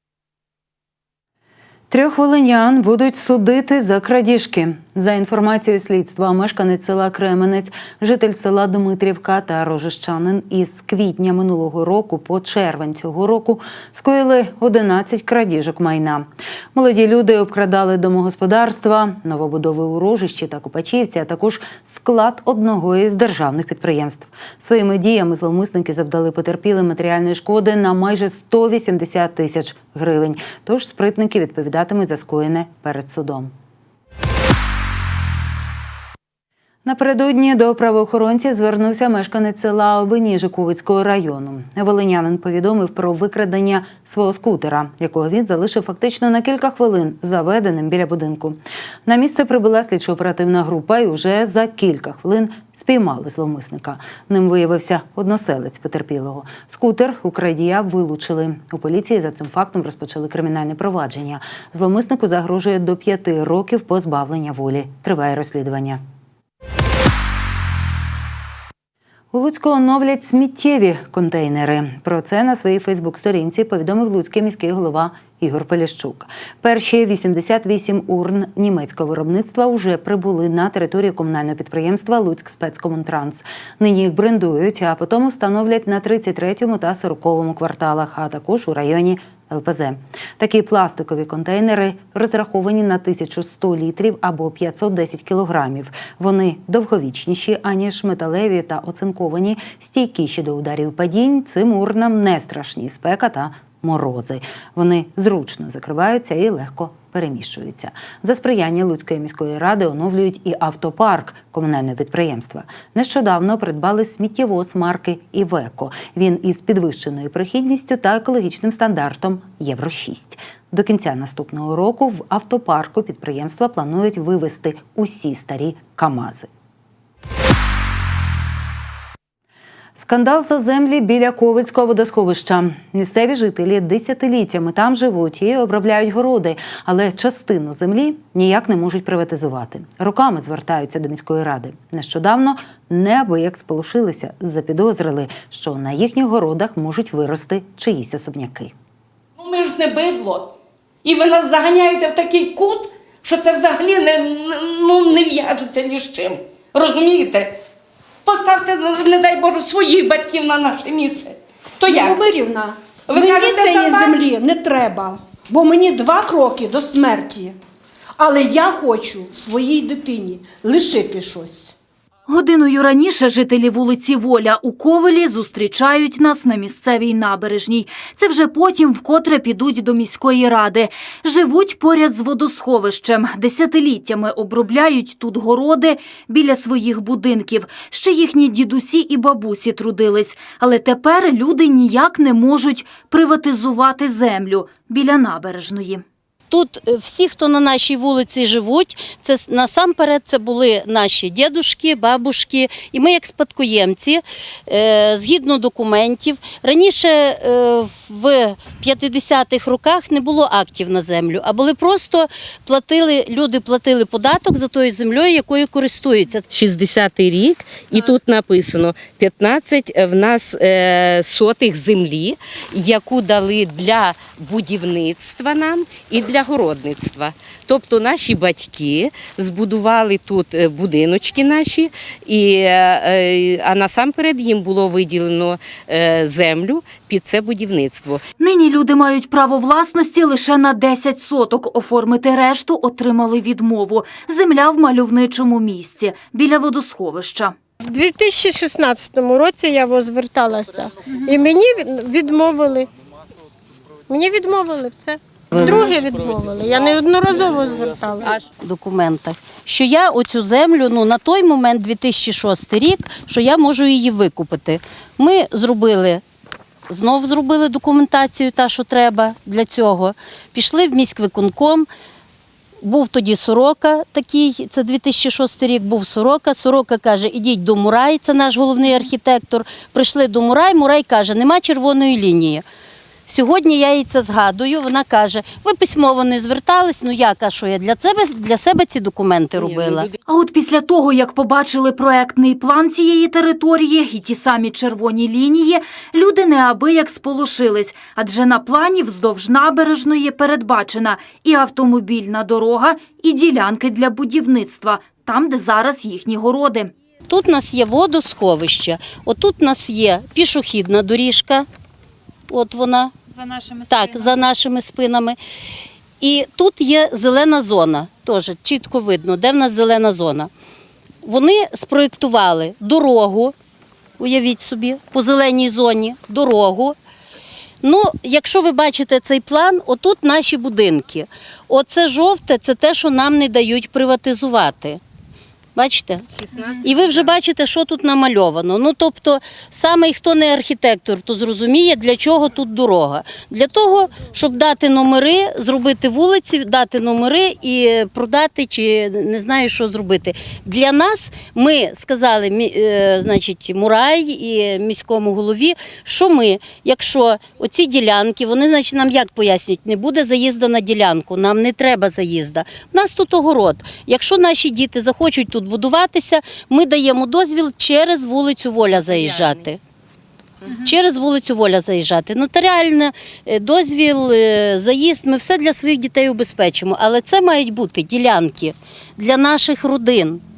Трьох волинян будуть судити за крадіжки. За інформацією слідства, мешканець села Кременець, житель села Дмитрівка та рожищанин із квітня минулого року по червень цього року скоїли 11 крадіжок майна. Молоді люди обкрадали домогосподарства, новобудови у Рожищі та Купачівці, а також склад одного із державних підприємств. Своїми діями зловмисники завдали потерпілим матеріальної шкоди на майже 180 тисяч гривень. Тож спритники відповідатимуть за скоєне перед судом. Напередодні до правоохоронців звернувся мешканець села Обині Жиковицького району. Волинянин повідомив про викрадення свого скутера, якого він залишив фактично на кілька хвилин заведеним біля будинку. На місце прибула слідчо-оперативна група і вже за кілька хвилин спіймали зловмисника. Ним виявився односелець потерпілого. Скутер у крадія вилучили. У поліції за цим фактом розпочали кримінальне провадження. Зловмиснику загрожує до п'яти років позбавлення волі. Триває розслідування. У Луцьку оновлять сміттєві контейнери. Про це на своїй Фейсбук-сторінці повідомив луцький міський голова Ігор Поліщук. Перші 88 урн німецького виробництва вже прибули на територію комунального підприємства Луцьк спецкомунтранс. Нині їх брендують, а потім встановлять на 33-му та 40-му кварталах, а також у районі ЛПЗ. Такі пластикові контейнери розраховані на 1100 літрів або 510 кілограмів. Вони довговічніші, аніж металеві та оцинковані, стійкіші до ударів падінь. Цим урнам не страшні спека та морози. Вони зручно закриваються і легко переміщуються. За сприяння Луцької міської ради оновлюють і автопарк комунального підприємства. Нещодавно придбали сміттєвоз марки Івеко. Він із підвищеною прохідністю та екологічним стандартом Євро 6. До кінця наступного року в автопарку підприємства планують вивезти усі старі КАМАЗи. Скандал за землі біля Ковальського водосховища. Місцеві жителі десятиліттями там живуть і обробляють городи, але частину землі ніяк не можуть приватизувати. Роками звертаються до міської ради. Нещодавно неабияк сполошилися, запідозрили, що на їхніх городах можуть вирости чиїсь особняки. Ну ми ж не бидло. І ви нас заганяєте в такий кут, що це взагалі не, ну, не в'яжеться ні з чим. Розумієте? Поставте, не дай Боже, своїх батьків на наше місце. То як? Любомирівна, Ви мені кажете, цієї сама? землі не треба, бо мені два кроки до смерті. Але я хочу своїй дитині лишити щось. Годиною раніше жителі вулиці Воля у Ковелі зустрічають нас на місцевій набережній. Це вже потім вкотре підуть до міської ради. Живуть поряд з водосховищем. Десятиліттями обробляють тут городи біля своїх будинків. Ще їхні дідусі і бабусі трудились. Але тепер люди ніяк не можуть приватизувати землю біля набережної. Тут е, всі, хто на нашій вулиці живуть, це насамперед це були наші дідушки, бабушки, і ми як спадкоємці, е, згідно документів. Раніше е, в 50-х роках не було актів на землю, а були просто платили, люди платили податок за тою землею, якою користуються. 60-й рік, і тут написано 15 в нас сотих землі, яку дали для будівництва нам і для городництва. Тобто наші батьки збудували тут е, будиночки наші, і, е, а насамперед їм було виділено е, землю під це будівництво. Нині люди мають право власності лише на 10 соток. Оформити решту отримали відмову. Земля в мальовничому місці біля водосховища. У 2016 році я зверталася, і мені відмовили. Мені відмовили все. Друге відмовили. Я неодноразово зверталася. в документах, що я оцю землю ну, на той момент, 2006 рік, що я можу її викупити. Ми зробили, знов зробили документацію, та, що треба для цього. Пішли в міськвиконком. Був тоді Сорока такий, це 2006 рік, був Сорока. Сорока каже, ідіть до Мурай, це наш головний архітектор. Прийшли до Мурай, Мурай каже, нема червоної лінії. Сьогодні я їй це згадую. Вона каже: ви письмово не звертались. Ну як, а що я для себе для себе ці документи робила. А от після того, як побачили проектний план цієї території і ті самі червоні лінії, люди неабияк сполошились, адже на плані вздовж набережної передбачена і автомобільна дорога, і ділянки для будівництва, там, де зараз їхні городи. Тут у нас є водосховище, отут у нас є пішохідна доріжка. От вона. За нашими Так, за нашими спинами. І тут є зелена зона, теж чітко видно, де в нас зелена зона. Вони спроєктували дорогу, уявіть собі, по зеленій зоні, дорогу. Ну, якщо ви бачите цей план, отут наші будинки. Оце жовте це те, що нам не дають приватизувати. Бачите? І ви вже бачите, що тут намальовано. Ну, тобто, саме хто не архітектор, то зрозуміє, для чого тут дорога. Для того, щоб дати номери, зробити вулиці, дати номери і продати, чи не знаю, що зробити. Для нас ми сказали, е, значить, Мурай і міському голові, що ми, якщо оці ділянки, вони, значить, нам як пояснюють, не буде заїзду на ділянку, нам не треба заїзда. У нас тут огород. Якщо наші діти захочуть тут будуватися, ми даємо дозвіл через вулицю Воля заїжджати. Через вулицю Воля заїжджати. Нотаріальний е, дозвіл, е, заїзд, ми все для своїх дітей убезпечимо. Але це мають бути ділянки для наших родин,